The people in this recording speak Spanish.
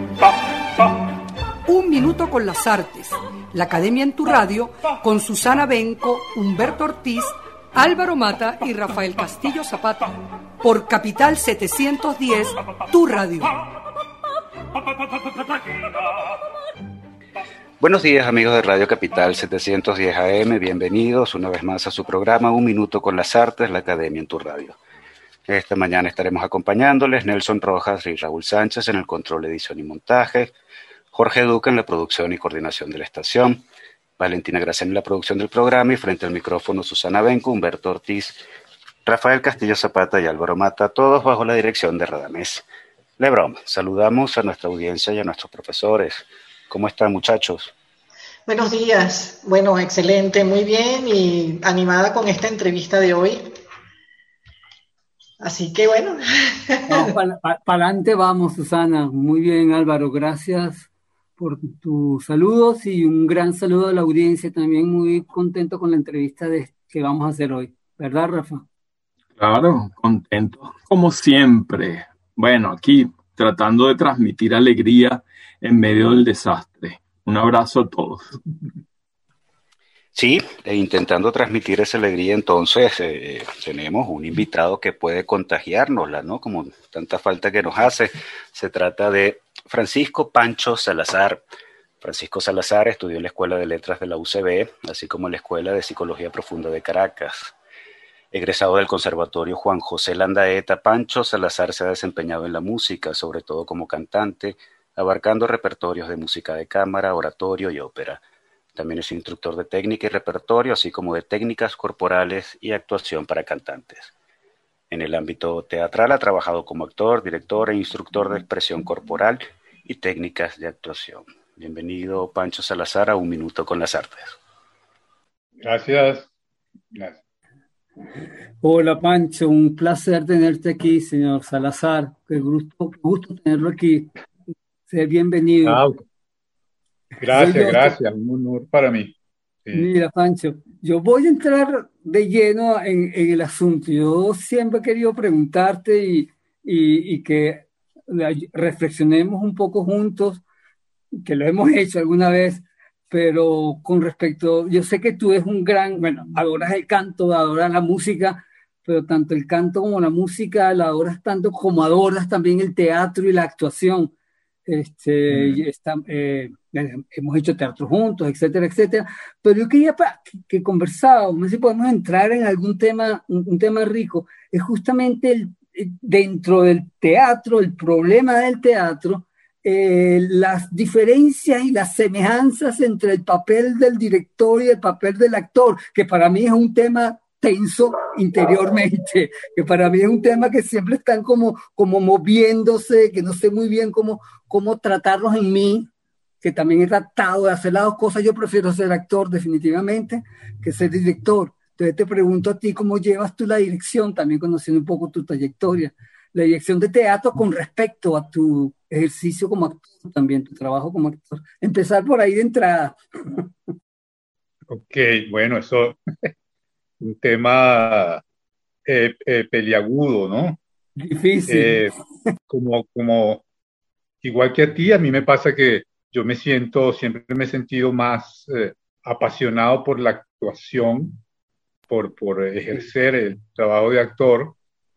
Un minuto con las artes. La Academia en tu radio con Susana Benco, Humberto Ortiz, Álvaro Mata y Rafael Castillo Zapata. Por Capital 710, tu radio. Buenos días amigos de Radio Capital 710 AM, bienvenidos una vez más a su programa Un Minuto con las Artes, la Academia en tu Radio. Esta mañana estaremos acompañándoles Nelson Rojas y Raúl Sánchez en el control, edición y montaje, Jorge Duca en la producción y coordinación de la estación, Valentina Gracián en la producción del programa y frente al micrófono Susana Benco, Humberto Ortiz, Rafael Castillo Zapata y Álvaro Mata, todos bajo la dirección de Radamés. Lebron, saludamos a nuestra audiencia y a nuestros profesores. ¿Cómo están muchachos? Buenos días. Bueno, excelente, muy bien y animada con esta entrevista de hoy. Así que bueno. Para adelante vamos, Susana. Muy bien, Álvaro. Gracias por tus saludos y un gran saludo a la audiencia. También muy contento con la entrevista de, que vamos a hacer hoy. ¿Verdad, Rafa? Claro, contento. Como siempre. Bueno, aquí tratando de transmitir alegría en medio del desastre. Un abrazo a todos. Sí, e intentando transmitir esa alegría, entonces eh, tenemos un invitado que puede contagiárnosla, ¿no? Como tanta falta que nos hace. Se trata de Francisco Pancho Salazar. Francisco Salazar estudió en la Escuela de Letras de la UCB, así como en la Escuela de Psicología Profunda de Caracas. Egresado del Conservatorio Juan José Landaeta, Pancho Salazar se ha desempeñado en la música, sobre todo como cantante, abarcando repertorios de música de cámara, oratorio y ópera. También es instructor de técnica y repertorio, así como de técnicas corporales y actuación para cantantes. En el ámbito teatral ha trabajado como actor, director e instructor de expresión corporal y técnicas de actuación. Bienvenido, Pancho Salazar, a Un Minuto con las Artes. Gracias. Hola, Pancho. Un placer tenerte aquí, señor Salazar. Qué gusto, gusto tenerlo aquí. Sea bienvenido. Ah, gracias, gracias, un honor para mí. Mira, Pancho, yo voy a entrar de lleno en, el asunto. Yo siempre he querido preguntarte y, y, que reflexionemos un poco juntos, que lo hemos hecho alguna vez, pero con respecto, yo sé que tú eres un gran, bueno, adoras el canto, adoras la música, pero tanto el canto como la música la adoras tanto como adoras también el teatro y la actuación. Este, eh, hemos hecho teatro juntos, etcétera, etcétera. Pero yo quería que, conversábamos, no sé si podemos entrar en algún tema, un, tema rico, es justamente el, eh, dentro del teatro, el problema del teatro, eh, las diferencias y las semejanzas entre el papel del director y el papel del actor, que para mí es un tema tenso interiormente, que para mí es un tema que siempre están como, como moviéndose, que no sé muy bien cómo, cómo tratarlos en mí, que también he tratado de hacer las dos cosas, yo prefiero ser actor definitivamente que ser director. Entonces te pregunto a ti cómo llevas tú la dirección, también conociendo un poco tu trayectoria, la dirección de teatro con respecto a tu ejercicio como actor, también tu trabajo como actor. Empezar por ahí de entrada. Ok, bueno, eso un tema eh, eh, peliagudo, ¿no? Difícil. Eh, como, como, igual que a ti, a mí me pasa que yo me siento, siempre me he sentido más apasionado por la actuación, por, por ejercer el trabajo de actor,